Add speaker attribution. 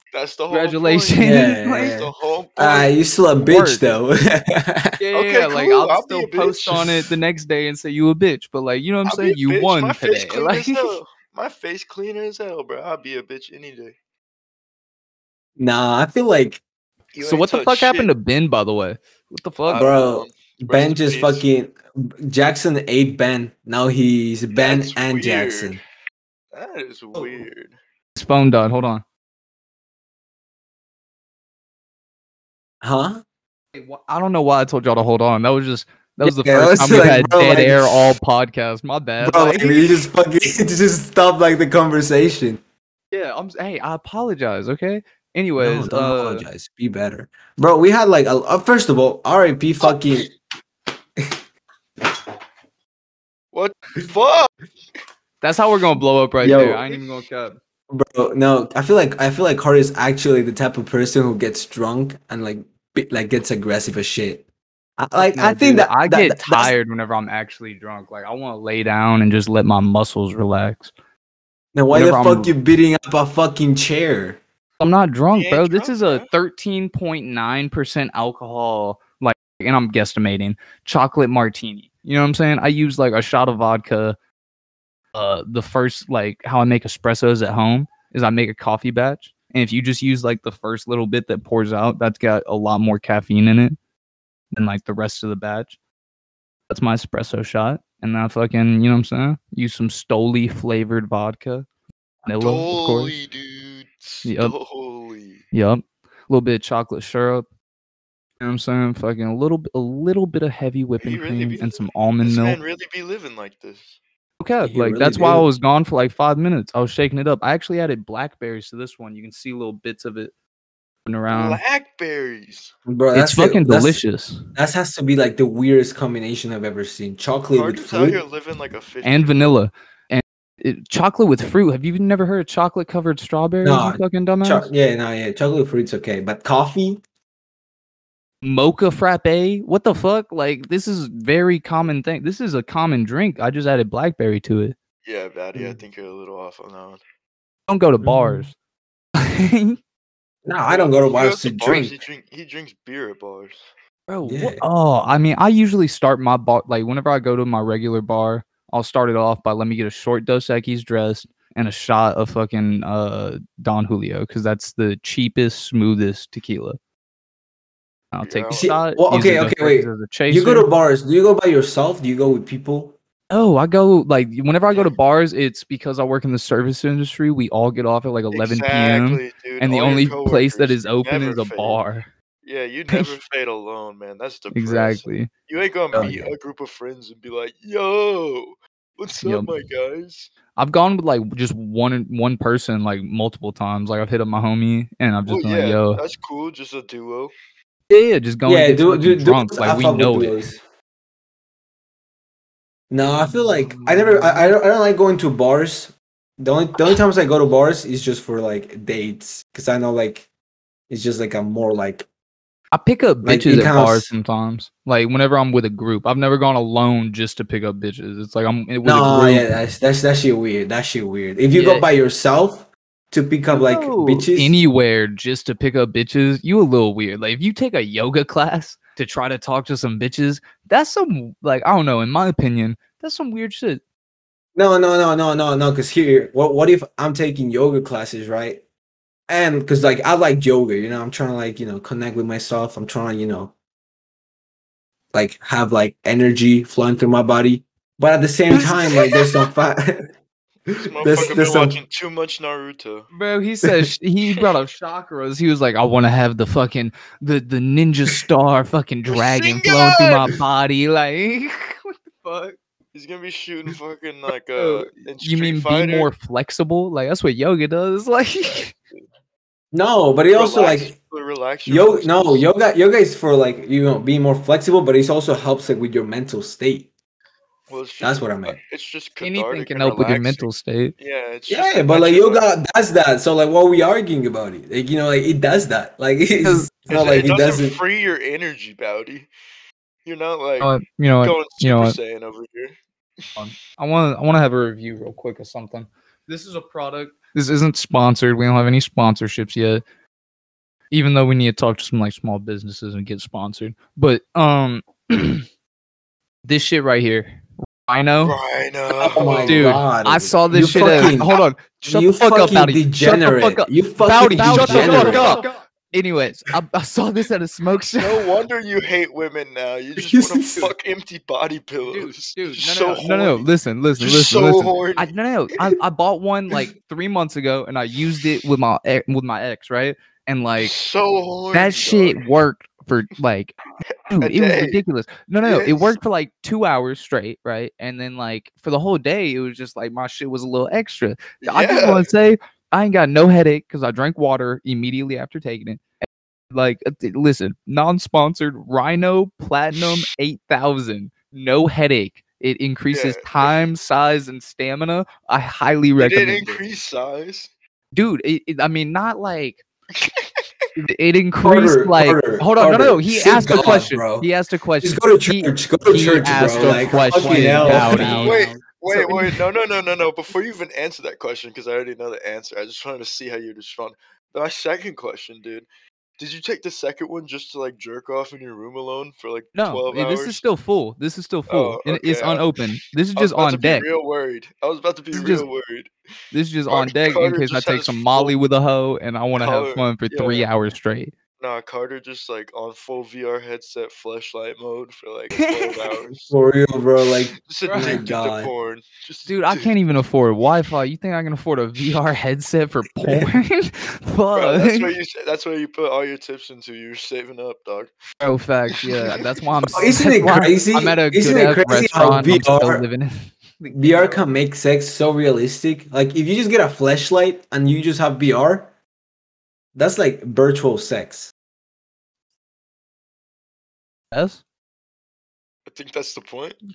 Speaker 1: That's the whole
Speaker 2: Congratulations.
Speaker 1: Point.
Speaker 3: Yeah,
Speaker 2: Like,
Speaker 1: That's the whole point.
Speaker 3: Ah, you still a bitch though.
Speaker 2: Yeah,
Speaker 1: Okay,
Speaker 2: yeah, like I'll,
Speaker 1: I'll
Speaker 2: still post
Speaker 1: bitch.
Speaker 2: on it the next day and say you a bitch. But like, you know what I'm
Speaker 1: I'll
Speaker 2: saying? You
Speaker 1: bitch.
Speaker 2: won
Speaker 1: My
Speaker 2: today.
Speaker 1: face clean
Speaker 2: Like,
Speaker 1: as hell. My face clean as hell, bro. I'll be a bitch any day.
Speaker 3: nah, I feel like
Speaker 1: You
Speaker 2: so what the
Speaker 1: touch
Speaker 2: fuck happened to. Ben, by the way? What the fuck?
Speaker 1: I
Speaker 3: Bro,
Speaker 1: don't know.
Speaker 3: Ben just
Speaker 1: peace.
Speaker 3: fucking Jackson ate Ben. Now he's Ben
Speaker 1: That's
Speaker 3: and
Speaker 1: weird.
Speaker 3: Jackson.
Speaker 1: That is
Speaker 3: Oh.
Speaker 1: weird.
Speaker 2: His phone died. Hold on.
Speaker 3: Huh?
Speaker 2: I don't know why I told y'all to hold on. That was just that was the
Speaker 3: Yeah,
Speaker 2: first
Speaker 3: was
Speaker 2: time we
Speaker 3: like,
Speaker 2: had
Speaker 3: bro,
Speaker 2: dead
Speaker 3: like-
Speaker 2: air all podcast. My bad.
Speaker 3: Bro,
Speaker 2: Like-
Speaker 3: like, you just fucking just stop like the conversation.
Speaker 2: yeah, I'm. Hey, I apologize. Okay.
Speaker 3: No,
Speaker 2: Anyways,
Speaker 3: don't
Speaker 2: uh,
Speaker 3: apologize. Be better, bro. We had like a uh, first of all, R.I.P. Fucking
Speaker 1: What the fuck?
Speaker 2: that's how we're gonna blow up right
Speaker 3: Yo.
Speaker 2: there. I ain't even gonna cap.
Speaker 3: bro. No, I feel like I feel like Carter is actually the type of person who gets drunk and like bi- like gets aggressive as shit. I, like
Speaker 2: No,
Speaker 3: I think
Speaker 2: dude,
Speaker 3: that
Speaker 2: I
Speaker 3: that-
Speaker 2: get
Speaker 3: that-
Speaker 2: tired whenever I'm actually drunk. Like I want to lay down and just let my muscles relax.
Speaker 3: Then why the fuck
Speaker 2: I'm-
Speaker 3: you beating up a fucking chair?
Speaker 2: I'm not drunk, bro.
Speaker 1: ain't
Speaker 2: This
Speaker 1: drunk,
Speaker 2: is a 13.9% alcohol, like, and I'm guesstimating chocolate martini. You know what I'm saying? I use like a shot of vodka. Uh, the first like how I make espressos at home is I make a coffee batch, and if you just use like the first little bit that pours out, that's got a lot more caffeine in it than like the rest of the batch. That's my espresso shot, and then I fucking you know what I'm saying? Use some Stoli flavored vodka, vanilla, of course.
Speaker 1: Stoli, dude.
Speaker 2: Yup.
Speaker 1: Stoli.
Speaker 2: Yep. A little bit of chocolate syrup. You know what I'm saying? Fucking a little bit a little bit of heavy whipping
Speaker 1: He really
Speaker 2: cream
Speaker 1: be
Speaker 2: and some almond
Speaker 1: This
Speaker 2: milk.
Speaker 1: man really be living like this.
Speaker 2: Okay,
Speaker 3: He
Speaker 2: like
Speaker 3: really
Speaker 2: that's why I was gone for like five minutes. I was shaking it up. I actually added blackberries to this one. You can see little bits of it moving around.
Speaker 1: Blackberries.
Speaker 3: Bro,
Speaker 2: it's
Speaker 3: that's the-
Speaker 2: fucking
Speaker 3: that's-
Speaker 2: delicious.
Speaker 3: That has to be like the weirdest combination I've ever seen. Chocolate with
Speaker 1: Carter's out here
Speaker 3: fruit.
Speaker 1: living like a fish.
Speaker 2: And vanilla. And it, chocolate with fruit. Have you never heard of chocolate covered strawberries,
Speaker 3: Nah,
Speaker 2: you fucking dumbass?
Speaker 3: Cho- yeah, no, yeah, chocolate with fruit's okay, but coffee.
Speaker 2: Mocha frappe what the fuck like this is very common thing this is a common drink i just added blackberry to it
Speaker 1: Yeah, Batty, I
Speaker 3: Mm.
Speaker 1: think you're a little off on that one.
Speaker 2: don't go to
Speaker 3: Mhm.
Speaker 2: bars
Speaker 3: No, I don't go to
Speaker 1: He
Speaker 3: bars
Speaker 1: goes
Speaker 3: to
Speaker 1: bars,
Speaker 3: drink.
Speaker 1: He, drink. he drinks beer at bars.
Speaker 2: bro what-
Speaker 3: Yeah.
Speaker 2: oh i mean i usually start my bar like whenever i go to my regular bar i'll start it off by let me get a short dos equis dressed and a shot of fucking uh don julio because that's the cheapest smoothest tequila i'll take
Speaker 3: See,
Speaker 2: shot
Speaker 3: well,
Speaker 2: use
Speaker 3: okay,
Speaker 2: Dos
Speaker 3: okay, wait.
Speaker 2: Equis chaser.
Speaker 3: You go to bars. Do you go by yourself? Do you go with people?
Speaker 2: Oh, I go like whenever I go to bars, it's because I work in the service industry. We all get off at like 11 p.m.
Speaker 1: Dude.
Speaker 2: and the
Speaker 1: all your
Speaker 2: only place that
Speaker 1: coworkers,
Speaker 2: is
Speaker 1: you
Speaker 2: open is a
Speaker 1: fade.
Speaker 2: bar.
Speaker 1: Yeah, you never fade alone, man. That's depressing.
Speaker 2: Exactly.
Speaker 1: You ain't gonna
Speaker 3: Oh,
Speaker 1: meet
Speaker 3: yeah.
Speaker 1: a group of friends and be like, "Yo, what's
Speaker 2: Yup.
Speaker 1: up, my guys?"
Speaker 2: I've gone with like just one one person like multiple times. Like I've hit up my homie and I've just
Speaker 1: Well,
Speaker 2: been
Speaker 1: Oh, yeah,
Speaker 2: like, "Yo,
Speaker 1: that's cool. Just a duo.
Speaker 2: Yeah, yeah, just go
Speaker 3: yeah, do, do, do,
Speaker 2: drunk."
Speaker 3: I
Speaker 2: Like we know it.
Speaker 3: No, I feel like I never. I, I don't. I don't like going to bars. The only the only times I go to bars is just for like dates, because I know like it's just like a more like
Speaker 2: I pick up
Speaker 3: Like,
Speaker 2: bitches
Speaker 3: it
Speaker 2: at bars sometimes. Like whenever I'm with a group, I've never gone alone just to pick up bitches. It's like I'm with a
Speaker 3: no, yeah, that's that's that shit weird. That shit weird. If you
Speaker 2: Yeah.
Speaker 3: go by yourself to pick up like
Speaker 2: go
Speaker 3: bitches,
Speaker 2: anywhere just to pick up bitches, you a little weird. Like if you take a yoga class to try to talk to some bitches, that's some like I don't know. In my opinion, that's some weird shit.
Speaker 3: No, no, no, no, no, no. Because here, what what if I'm taking yoga classes, right? And because like I like yoga, you know, I'm trying to like you know connect with myself. I'm trying to you know like have like energy flowing through my body, but at the same time, like there's some fat.
Speaker 1: This motherfucker
Speaker 3: That's-
Speaker 1: been
Speaker 3: some-
Speaker 1: watching too much Naruto.
Speaker 2: Bro, he says he brought up chakras. He was like, I want to have the fucking the the ninja star fucking dragon flowing through my body. Like, what the fuck?
Speaker 1: He's gonna be shooting fucking like uh.
Speaker 2: You mean
Speaker 1: Fighter.
Speaker 2: be more flexible? Like that's what yoga does. Like,
Speaker 3: No, but it also like
Speaker 1: relax. your
Speaker 3: yo
Speaker 1: muscles.
Speaker 3: no yoga yoga is for like you know being more flexible, but it also helps like with your mental state.
Speaker 1: Well, it's
Speaker 3: That's what I meant.
Speaker 1: It's just
Speaker 2: anything can
Speaker 1: and
Speaker 2: help with your mental state.
Speaker 1: Yeah, it's just
Speaker 3: Yeah, but like
Speaker 1: mental-
Speaker 3: yoga does that. So like, what are we arguing about it? Like you know, like it does that. Like it's, it's
Speaker 1: It's-
Speaker 3: not like
Speaker 1: it
Speaker 3: it
Speaker 1: doesn't
Speaker 3: doesn't.
Speaker 1: free your energy, Bowdy. You're not like
Speaker 2: You know? You know what?
Speaker 1: going
Speaker 2: you know
Speaker 1: Super
Speaker 2: what?
Speaker 1: Over here.
Speaker 2: I want to I want to have a review real quick of something. This is a product. This isn't sponsored. We don't have any sponsorships yet. Even though we need to talk to some like small businesses and get sponsored. But um this shit right here. Rhino.
Speaker 1: Rhino.
Speaker 3: Oh my
Speaker 2: Dude,
Speaker 3: god!
Speaker 2: I saw this
Speaker 3: You
Speaker 2: shit. at-
Speaker 3: fucking-
Speaker 2: hold on. Shut
Speaker 3: you
Speaker 2: the fuck up,
Speaker 3: fucking
Speaker 2: Bowdy. Shut the
Speaker 3: degenerate.
Speaker 2: fuck up.
Speaker 3: You fucking
Speaker 2: Bowdy, shut the fuck up. Anyways, I, I saw this at a smoke show.
Speaker 1: No wonder you hate women now. You just want to fuck empty body pillows.
Speaker 2: dude,
Speaker 1: You're
Speaker 2: no, no,
Speaker 1: so
Speaker 2: no, no, no,
Speaker 1: horny.
Speaker 2: listen, listen,
Speaker 1: You're
Speaker 2: listen,
Speaker 1: so
Speaker 2: listen.
Speaker 1: horny.
Speaker 2: I no, no, I, I bought one like three months ago, and I used it with my ex, with my ex, right? And like
Speaker 1: so horny.
Speaker 2: that
Speaker 1: dog.
Speaker 2: shit worked for like, dude, it was ridiculous. No, no, no, it worked for like two hours straight, right? And then like for the whole day, it was just like my shit was a little extra. I just want to say I ain't got no headache because I drank water immediately after taking it. Like, uh, listen, non-sponsored Rhino Platinum 8000, no headache. It increases
Speaker 1: Yeah.
Speaker 2: time, size, and stamina. I highly recommend
Speaker 1: did
Speaker 2: it.
Speaker 1: increase size.
Speaker 2: dude. It, it- I mean, not like it, it increased
Speaker 3: Carter,
Speaker 2: like.
Speaker 3: Carter,
Speaker 2: hold on, no, no. He
Speaker 3: seek
Speaker 2: asked a question.
Speaker 3: bro.
Speaker 2: He asked a question.
Speaker 3: Just go to
Speaker 2: He-
Speaker 3: church. Go to
Speaker 2: he
Speaker 3: church,
Speaker 2: asked
Speaker 3: bro.
Speaker 2: a
Speaker 3: Like
Speaker 2: question,
Speaker 3: fucking hell.
Speaker 2: Dowdy.
Speaker 1: Wait, wait, wait. No, no, no, no, no. Before you even answer that question, because I already know the answer, I just wanted to see how you'd respond. My second question, dude. Did you take the second one just to like jerk off in your room alone for like
Speaker 2: No,
Speaker 1: twelve
Speaker 2: eh,
Speaker 1: hours?
Speaker 2: this is still full. This is still full.
Speaker 1: Oh,
Speaker 2: It's
Speaker 1: okay, I-
Speaker 2: unopened. This is just on deck.
Speaker 1: Real worried. I was about to be
Speaker 2: This
Speaker 1: real
Speaker 2: just-
Speaker 1: worried.
Speaker 2: This is just
Speaker 1: Carter-
Speaker 2: on deck in case I take some Molly with a hoe and I want to have fun for three hours straight.
Speaker 1: Nah, Carter just like on full VR headset flashlight mode for like twelve hours.
Speaker 3: For real, bro. Like
Speaker 1: Just
Speaker 2: Right.
Speaker 1: addicted to porn. Just
Speaker 2: Dude, I can't even afford Wi-Fi. You think I can afford a VR headset for porn?
Speaker 1: Bro, that's where you. That's where you put all your tips into. You're saving up, dog.
Speaker 2: Oh, facts. Yeah, that's why I'm.
Speaker 3: Oh, isn't it crazy?
Speaker 2: I'm at a
Speaker 3: Isn't
Speaker 2: good
Speaker 3: it
Speaker 2: ass
Speaker 3: crazy how
Speaker 2: restaurant. I'm still
Speaker 3: VR
Speaker 2: living in.
Speaker 3: VR can make sex so realistic. Like if you just get a flashlight and you just have VR, that's like virtual sex.
Speaker 2: Yes.
Speaker 1: I think that's the point.